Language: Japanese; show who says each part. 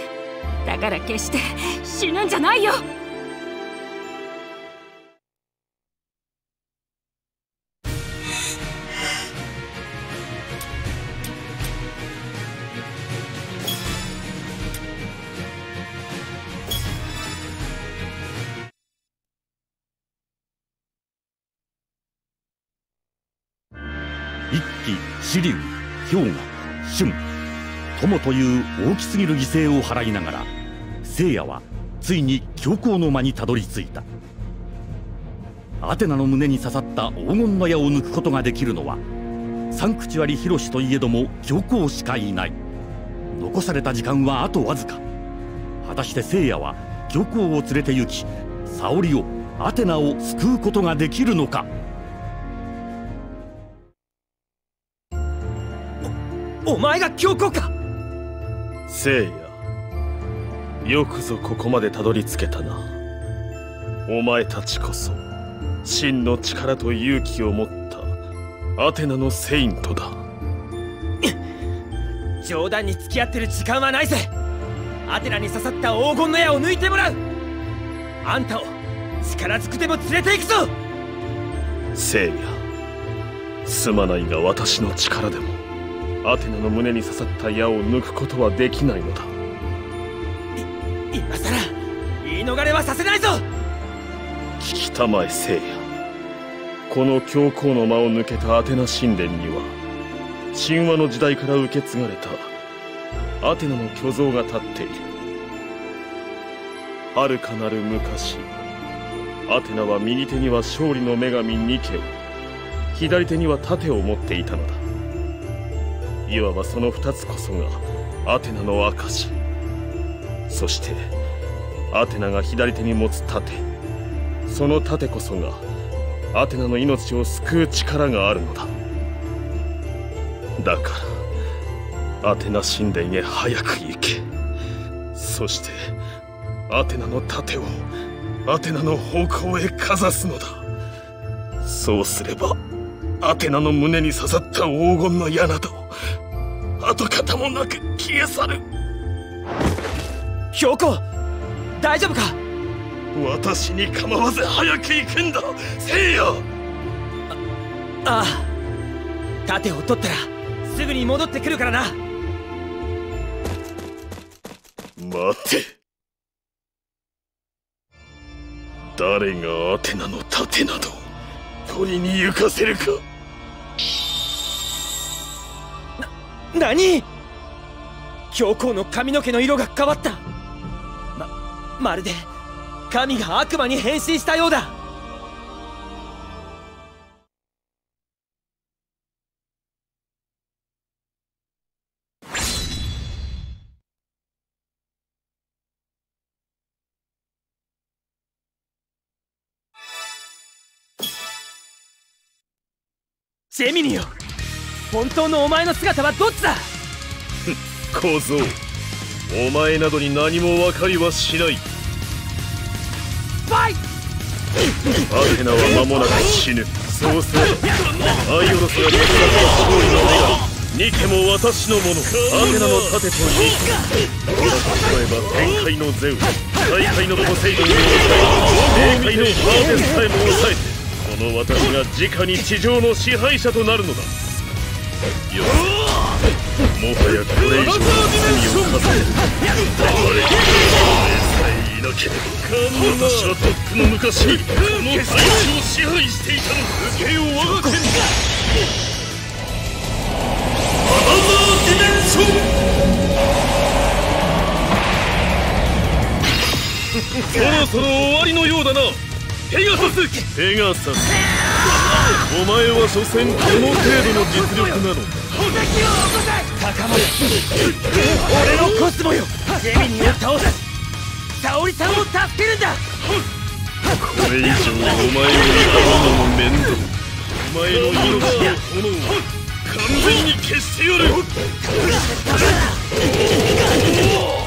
Speaker 1: らだから決して死ぬんじゃないよ。
Speaker 2: 紫龍氷河春。友という大きすぎる犠牲を払いながら聖夜はついに教皇の間にたどり着いた。アテナの胸に刺さった黄金の矢を抜くことができるのはサンクチュアリ広しといえども教皇しかいない。残された時間はあとわずか。果たして聖夜は教皇を連れて行き沙織をアテナを救うことができるのか。
Speaker 3: お前が教皇か。
Speaker 4: 聖夜よくぞここまでたどり着けたな。お前たちこそ真の力と勇気を持った。アテナのセイントだ。
Speaker 3: 冗談に付き合ってる時間はないぜ。アテナに刺さった黄金の矢を抜いてもらう。あんたを力ずくでも連れて行くぞ。
Speaker 4: 聖夜すまないが私の力でもアテナの胸に刺さった矢を抜くことはできないのだ。
Speaker 3: 今さら言い逃れはさせないぞ。
Speaker 4: 聞きたまえ聖夜。この教皇の間を抜けたアテナ神殿には神話の時代から受け継がれたアテナの巨像が立っている。遥かなる昔アテナは右手には勝利の女神ニケを左手には盾を持っていたのだいわばその二つこそがアテナの証そしてアテナが左手に持つ盾。その盾こそがアテナの命を救う力があるのだ。だからアテナ神殿へ早く行け。そしてアテナの盾をアテナの方向へかざすのだ。そうすればアテナの胸に刺さった黄金の矢など跡形もなく消え去る。
Speaker 3: 標高大丈夫か？
Speaker 4: 私に構わず早く行くんだ。聖夜
Speaker 3: ああ。盾を取ったらすぐに戻ってくるからな。
Speaker 4: 待て。誰がアテナの盾など取りに行かせるか
Speaker 3: な何？教皇の髪の毛の色が変わった。ままるで神が悪魔に変身したようだ。ジェミニよ。本当のお前の姿はどっちだ？
Speaker 4: 小僧。お前などに何も分かりはしない。
Speaker 3: ファイ！
Speaker 4: アテナは間もなく死ぬ。そうすればアイオロスが手伝った勝利の目がニケも私のもの。アテナの盾とニケ俺だと例えば天界のゼウ大海のポセイドンを抑え冥界のハーデスさえも抑えてこの私が直に地上の支配者となるのだ。よもはやこれ以上の罪を重ねる我さえいなければ私はとっくの昔この大地を支配していたの受けを我が手にアナザーディメンションそろそろ終わりのようだな。ペガサスペガサス。お前は所詮この程度の実力なのだ
Speaker 3: 高森俺のコスモよ。ジェミニを倒す沙織さんを助けるんだ。
Speaker 4: これ以上お前を見たのも面倒。お前の命の炎を完全に消してやる。